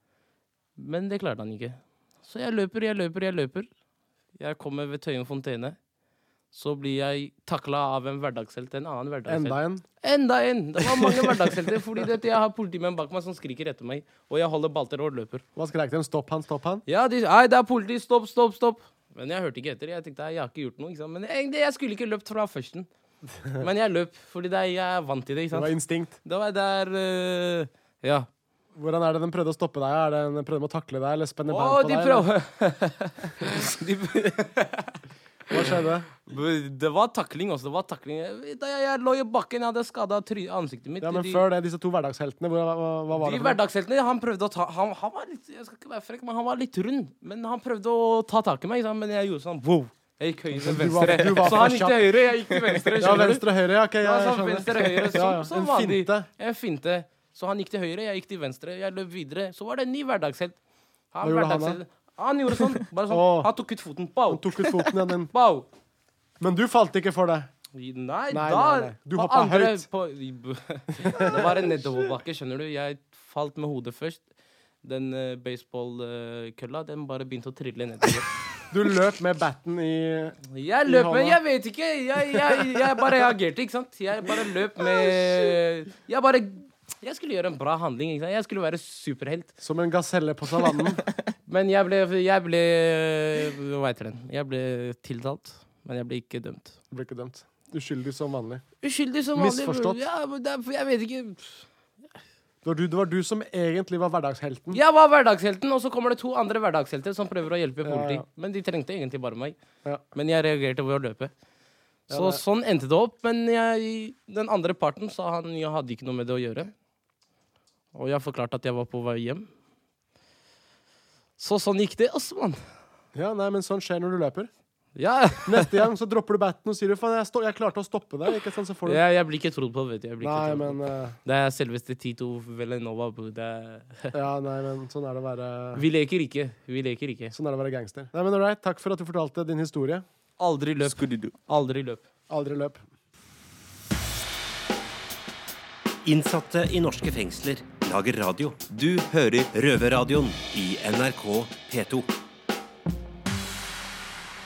Men det klarte han ikke. Så jeg løper, jeg løper, jeg løper. Jeg kommer ved Tøyen fontene. Så blir jeg takla av en hverdagshelt. En annen hverdagshelt. Enda en. Enda en! Det var mange hverdagshelter. Fordi du vet, jeg har politimenn bak meg som skriker etter meg. Og jeg holder balter og løper. Hva skrek de? Stopp han, stopp han. Ja, de, nei, det er politi, stopp, stopp, stopp. Men jeg hørte ikke etter. Jeg tenkte, jeg har ikke gjort noe. ikke sant? Men egentlig, jeg skulle ikke løpt fra førsten. Men jeg løp, fordi det er, jeg er vant til det. ikke Det sant? var instinkt. Det var der eh, Ja. Hvordan er det den prøvde å stoppe deg? Er det den prøvde å takle deg eller spenne Å, bein på deg? de eller? prøver de, prøv- Hva skjedde? Det var takling også. Det var takling. Da jeg, jeg lå i bakken, jeg hadde skada ansiktet mitt. Ja, men de, før det, disse to hverdagsheltene, hva, hva, hva var de det? for noe? hverdagsheltene, han prøvde å ta han, han var litt Jeg skal ikke være frekk, men han var litt rund. Men han prøvde å ta tak i meg, ikke sant? men jeg gjorde sånn wow. Jeg gikk høyre til Du var- venstre. du var Så han for gikk til høyre, jeg gikk til venstre. Ja, skjønner du? venstre, høyre, ja, ok, ja, Ja, jeg sånn skjønner. venstre, høyre, Ja, som, ja, som en vanlig. finte. En finte. Så han gikk til høyre, jeg gikk til venstre. Jeg løp videre. Så var det en ny hverdagshelt. Han, Hva gjorde han da? hverdagshelt- han gjorde sånn. Bare sånn. Åh. Han tok ut foten. Bau. Han tok ut foten igjen din. Bau. Men du falt ikke for det. Nei, nei, da nei. Du på hoppa andre- høyt. På, det var en nedoverbakke, skjønner du. Jeg falt med hodet først. Den eh, baseballkølla, den bare begynte å trille nedover. Du løp med batten i Jeg I løp med hånda. Jeg vet ikke. Jeg, jeg, jeg bare reagerte, ikke sant? Jeg bare løp med Jeg bare Jeg skulle gjøre en bra handling. ikke sant? Jeg skulle være superhelt. som en gaselle på savannen. Men jeg ble Jeg ble eh, Hva heter den? Jeg ble tiltalt, men jeg ble ikke dømt. Ble ikke dømt. Uskyldig som vanlig. Uskyldig som vanlig. Misforstått. Ja, men det, er- jeg vet ikke. Det var du, det var du som egentlig var hverdagshelten. Jeg var hverdagshelten, og så kommer det to andre hverdagshelter som prøver å hjelpe politiet. ja. Men de trengte egentlig bare meg. Ja. Men jeg reagerte ved å løpe. Så det- sånn endte det opp. Men jeg, den andre parten sa han jeg hadde ikke noe med det å gjøre. Og jeg forklarte at jeg var på vei hjem. Så sånn gikk det, ass, mann. Ja, nei, men sånn skjer når du løper. Ja, Neste gang så dropper du batten og sier du, faen, jeg, sto- jeg klarte å stoppe deg. Ikke sant? Så får du jeg, jeg blir ikke trodd på det, vet du. Jeg blir ikke Nei, trodd på men eh, det. det er selveste Tito Velenova. bro. Det er... Ja, nei, men sånn er det å være Vi leker ikke. Vi leker ikke. Sånn er det å være gangster. Nei, men all right, Takk for at du fortalte din historie. Aldri løp. Skududu. Aldri løp. Aldri løp. Innsatte i norske fengsler lager radio. Du hører Røverradioen i NRK P2.